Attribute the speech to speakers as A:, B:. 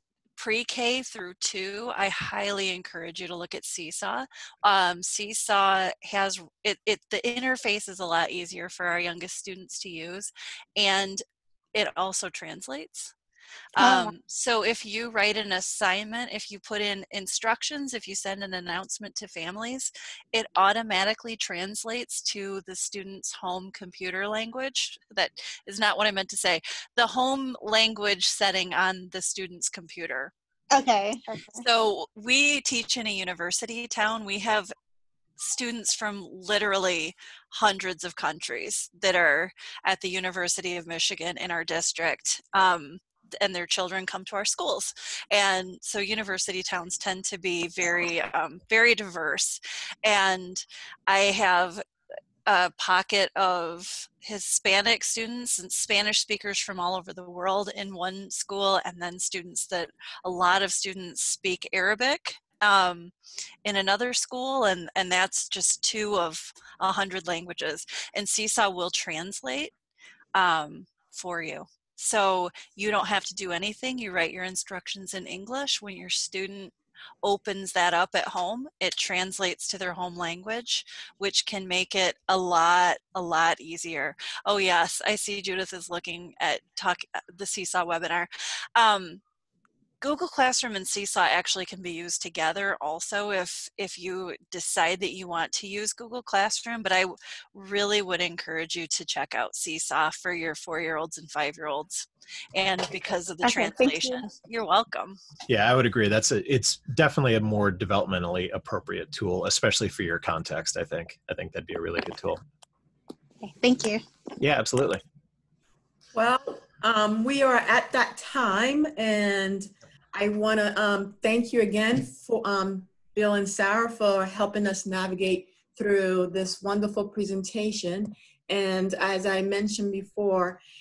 A: pre-K through two, I highly encourage you to look at Seesaw. Um, Seesaw has it, it. The interface is a lot easier for our youngest students to use, and it also translates.
B: Oh.
A: Um, so if you write an assignment, if you put in instructions, if you send an announcement to families, it automatically translates to the student's home computer language. That is not what I meant to say. The home language setting on the student's computer.
B: Okay. okay.
A: So we teach in a university town. We have students from literally hundreds of countries that are at the University of Michigan in our district. Um, and their children come to our schools. And so university towns tend to be very, um, very diverse. And I have a pocket of Hispanic students and Spanish speakers from all over the world in one school, and then students that a lot of students speak Arabic um, in another school, and, and that's just two of a hundred languages. And Seesaw will translate um, for you. So you don't have to do anything. You write your instructions in English. When your student opens that up at home, it translates to their home language, which can make it a lot, a lot easier. Oh yes, I see Judith is looking at talk the Seesaw webinar. Um, Google Classroom and Seesaw actually can be used together also if if you decide that you want to use Google Classroom, but I really would encourage you to check out Seesaw for your four-year-olds and five-year-olds. And because of the
B: Okay, thank you.
A: translation, you're welcome.
C: Yeah, I would agree. That's a, it's definitely a more developmentally appropriate tool, especially for your context. I think. I think that'd be a really good tool.
B: Okay, Thank you.
C: Yeah, absolutely.
D: Well, um, we are at that time, and I want to um, thank you again for um, Bill and Sarah for helping us navigate through this wonderful presentation. And as I mentioned before,